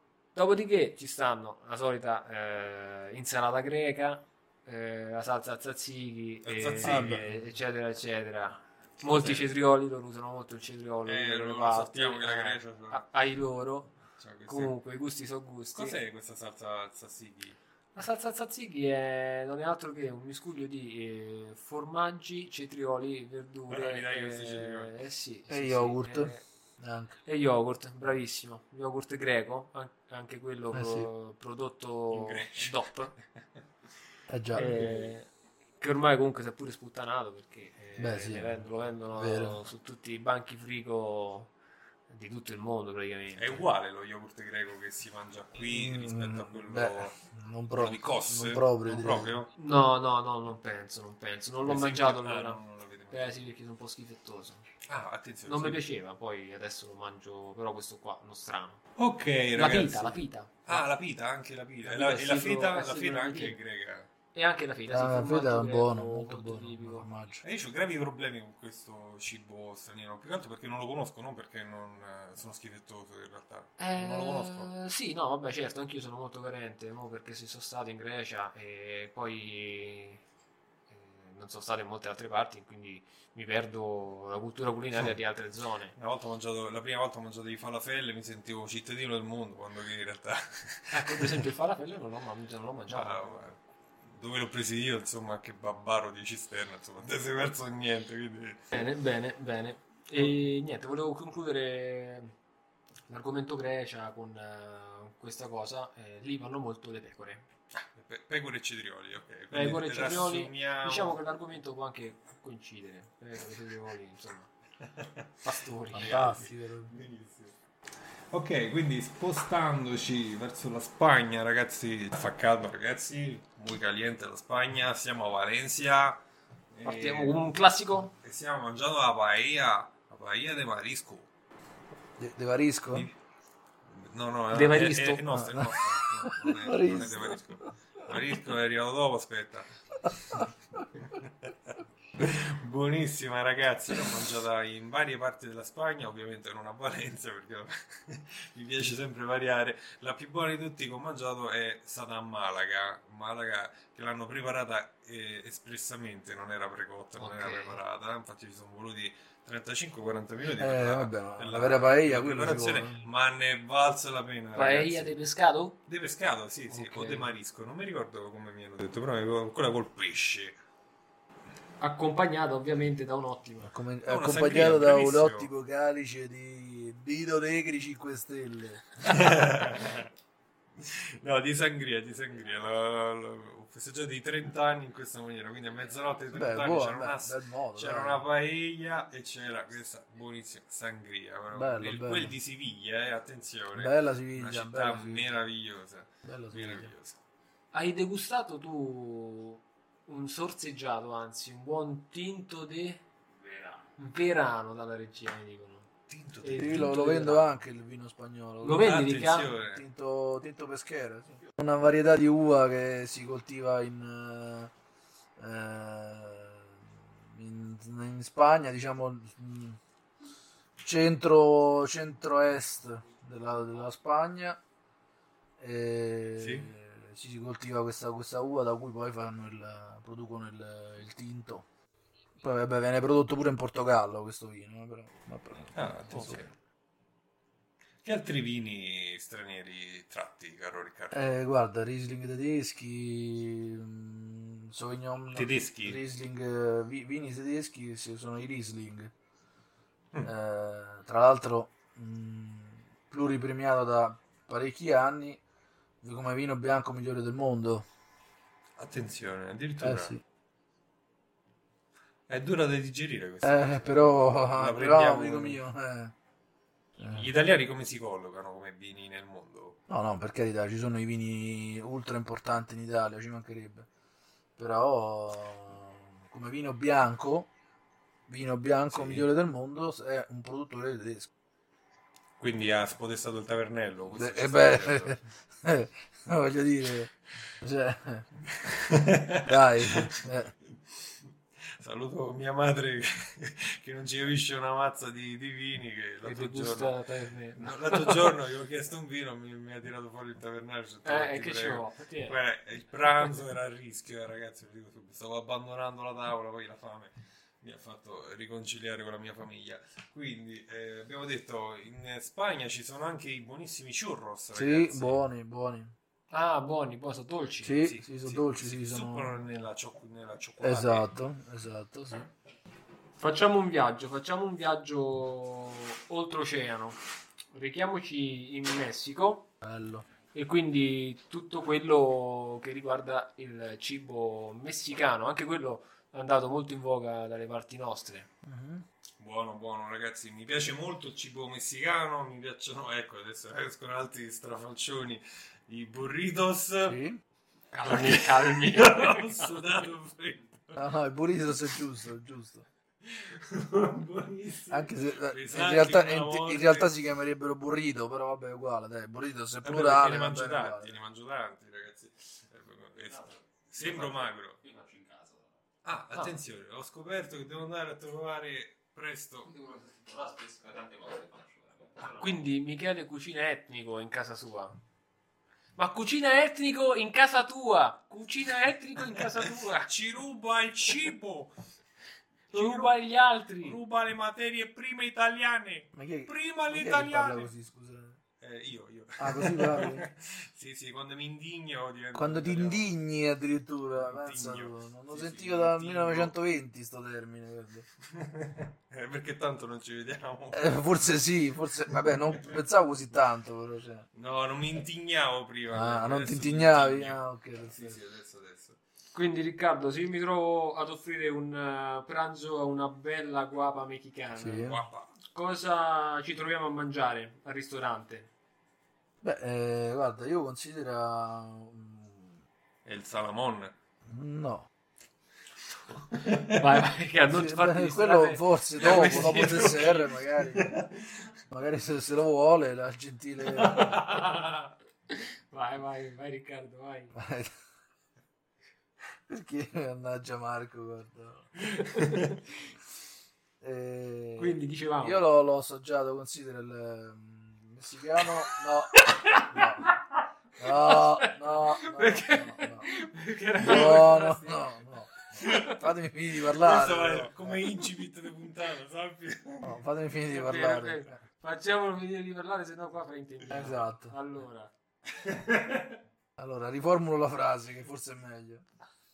Dopodiché ci stanno la solita eh, insalata greca, eh, la salsa tzatziki, La e- tzatziki. e- eccetera, eccetera. Molti cetrioli loro usano molto il cetriolo. Eh, nelle lo- lo parti, sappiamo che la eh, Grecia c'ha- Ah, a- Ai loro. Cioè, queste- Comunque, i gusti sono gusti. Cos'è questa salsa tzatziki? La salsa tzatziki è non è altro che un miscuglio di eh, formaggi, cetrioli, Bravi, verdure. dai, eh, questi cetrioli. eh sì, sì, E sì, yogurt. eh, Neanche. e yogurt, bravissimo. Yogurt greco, an- anche quello Eh, pro- prodotto In Grecia. DOP. Eh già. eh, che ormai comunque si è pure sputtanato perché eh, Beh, sì. ne vend- lo vendono Vero. su tutti i banchi frigo di tutto il mondo praticamente. È uguale lo yogurt greco che si mangia qui Mm, rispetto a quello... beh, quello non proprio. di Kos Non proprio, Non direi. proprio? No, no, no, non penso, non penso. Non l'ho Per esempio- mangiato ah, allora. no, non l'avete mangiato. Eh sì, perché sono un po' schifettoso. Ah, attenzione. Non mi sì. piaceva, poi adesso lo mangio, però questo qua, uno strano. Ok, la ragazzi. pita, la pita. Ah, la pita, anche la pita. La E pita la, è e la siglo- feta, è la siglo feta anche è latino. greca. E anche la fita, sì, Ah, la formaggio feta è greco, buona, molto tipico. buona. formaggio. E io ho gravi problemi con questo cibo straniero, più che altro perché non lo conosco, non perché non eh, sono schifettoso in realtà. Non lo conosco. Eh, sì, no, vabbè, certo, anch'io sono molto carente, mo perché se sono stato in Grecia e poi eh, non sono stato in molte altre parti, quindi mi perdo la cultura culinaria di altre zone. Una volta ho mangiato, la prima volta ho mangiato i falafel e mi sentivo cittadino del mondo, quando che in realtà... Ecco, per esempio il falafel non l'ho man- non l'ho mangiato. Ah, ma dove l'ho preso io, insomma, che babbaro di cisterna, insomma, non ti sei perso niente, quindi... Bene, bene, bene. E niente, volevo concludere l'argomento Grecia con eh, questa cosa. Eh, lì vanno molto le pecore. Pe- pecore e cetrioli, ok. quindi Pecore e cetrioli, riassumiamo- Diciamo che l'argomento può anche coincidere. Pecore, cetrioli, insomma, pastori. Fantastico. Benissimo. Ok, quindi spostandoci verso la Spagna, ragazzi, fa caldo, ragazzi, muy caliente la Spagna, siamo a Valencia. e- Partiamo con un classico. E stiamo mangiando la paella, la paella de marisco. De, De Varisco? No, no, è- De Marisco? È, è nostra, è Ah. nostra. No, non è, non è de marisco. Marisco è arrivato dopo, aspetta. Buonissima ragazzi, l'ho mangiata in varie parti della Spagna, ovviamente non a Valencia perché mi piace sempre variare. La più buona di tutti che ho mangiato è stata a Malaga, Malaga che l'hanno preparata eh, espressamente, non era precotta, non era Ok. preparata, infatti ci sono voluti 35-40 minuti. Eh, per la- vabbè, ma per la vera paella, per quello Ah. la preparazione, si può, eh. ma ne è valsa la pena. Paella ragazzi. di pescato? De pescato, sì, sì, Ok. o de marisco, non mi ricordo come mi hanno detto, però mi- quella col pesce. accompagnata ovviamente da un'ottima. Come- una accompagnato sangria, da un bellissimo. ottico calice di Dino Negri 5 Stelle. No, di sangria, di sangria. La- la- la- Ho festeggiato i 30 anni in questa maniera, quindi a mezzanotte ai 30 Beh, anni buono, c'era, beh, una, bel modo. c'era dai. una paella e c'era questa buonissima sangria. però. Bello, Il- bello. Quel di Siviglia, eh, attenzione, Bella una Siviglia, città bella Siviglia. meravigliosa, bella Siviglia. meravigliosa. Hai degustato tu un sorseggiato, anzi un buon tinto di Vera. verano dalla regia, mi dicono. Tinto E- di- Sì, lo, tinto lo di vendo grano. anche il vino spagnolo. Lo vendi di fianco? Attenzione. Tinto, tinto peschera, sì. Una varietà di uva che si coltiva in, eh, in, in Spagna, diciamo mm, centro, est della, della Spagna. E Sì. ci si coltiva questa, questa uva da cui poi fanno il- producono il, il tinto. Poi vabbè, viene prodotto pure in Portogallo questo vino. eh, Però, vabbè. Ah, attenzione. Che altri vini stranieri tratti, caro Riccardo? Eh, guarda, Riesling tedeschi, mm, Sauvignon no, Tedeschi? Riesling, eh, vi- vini tedeschi sì, sono i Riesling. Mm. Eh, tra l'altro, mm, pluripremiato da parecchi anni come vino bianco migliore del mondo. Attenzione, Eh, addirittura sì. è dura da digerire questa. cosa. Eh, però, La però, prendiamo- amico mio, eh. Gli Eh. italiani come si collocano come vini nel mondo? No, no, per carità, ci sono i vini ultra importanti in Italia, ci mancherebbe. Però come vino bianco, vino bianco Sì. migliore del mondo, è un produttore tedesco. Quindi ha spodestato il tavernello. questo Eh, ci eh, sta beh, dicendo. eh, voglio dire, cioè, Dai, eh. certo. Saluto mia madre che- che non ci capisce una mazza di, di vini. Che Che l'altro giorno, degusta taverna. no, l'altro giorno gli ho chiesto un vino, mi, mi ha tirato fuori il tavernello. ho detto, Eh, "Ti e che prego". ci vuole? Ti è. Guarda, il pranzo era a rischio, eh, ragazzi, vi dico subito, stavo abbandonando la tavola, poi la fame mi ha fatto riconciliare con la mia famiglia. Quindi eh, abbiamo detto, in Spagna ci sono anche i buonissimi churros, Sì, ragazzi. buoni, buoni. Ah, buoni, buoni, sono dolci. Sì, sì, sono dolci, si sì, sono- zuppano nella, cioc- nella cioccolata. Esatto, esatto, sì. Facciamo un viaggio, facciamo un viaggio oltreoceano. Rechiamoci in Messico Bello. e quindi tutto quello che riguarda il cibo messicano, anche quello è andato molto in voga dalle parti nostre. Mhm. Buono, buono, ragazzi, mi piace molto il cibo messicano, mi piacciono, ecco, adesso escono altri strafalcioni, i burritos, Sì. Calmi, calmi. ho sudato freddo. Ah, no, il burrito è giusto, è giusto. Buonissimo. Anche se eh, in Pesanti realtà, come in, la in morte. realtà si chiamerebbero burrito, però vabbè, è uguale, dai, burrito se è Eh, perché plurale. ne va mangio bene tanti, uguale. ne mangio tanti, ragazzi. Eh, eh, Sembro magro. Io faccio in casa. Ah, attenzione, ho scoperto che devo andare a trovare presto. Però spesso tante cose faccio. Ah, eh. Quindi Michele cucina etnico in casa sua. Ma cucina etnico in casa tua! Cucina etnico in casa tua! Ci ruba il cibo, Ruba agli altri! ruba le materie prime italiane. Ma chi è, Prima chi è le che parla italiane. così, scusa? Eh, io, io. Ah, così parli? sì, sì, quando mi indigno divento Quando ti italiano. indigni addirittura, Indigno. pensa tu, non lo Sì, sentivo sì, dal indigno. 1920 sto termine. guarda. Eh, perché tanto non ci vediamo. Eh, forse sì, forse, vabbè, non pensavo così tanto, però cioè. No, non mi indignavo prima. Ah, non Adesso ti mi indignavi? eh, indigno. Ah, ok, Sì, sì, perfetto. adesso, adesso. Quindi Riccardo, se io mi trovo ad offrire un eh, pranzo a una bella guapa mexicana, Sì. Guapa. cosa ci troviamo a mangiare al ristorante? Beh, eh, guarda, io considera... mm, E il salamon. No. Vai, vai, Riccardo, non ti Sì, farti beh, distrarre. quello forse Eh, dopo, questi dopo il trucchi. TSR magari. Magari se, se lo vuole la gentile... vai, vai, vai Riccardo, vai. Perché mannaggia Marco, guarda. Eh, Quindi dicevamo, diciamo. Io l'ho, l'ho assaggiato, considera il mm, messicano. No, no, no, no, perché, no, perché era no, no, no, no, no. Fatemi finire di parlare. Questo però. è come incipit di puntata, sappi? No, fatemi finire di Ok, parlare. Facciamolo finire di parlare, sennò qua fraintendiamo. Esatto. Allora, Allora, riformulo la frase che forse è meglio.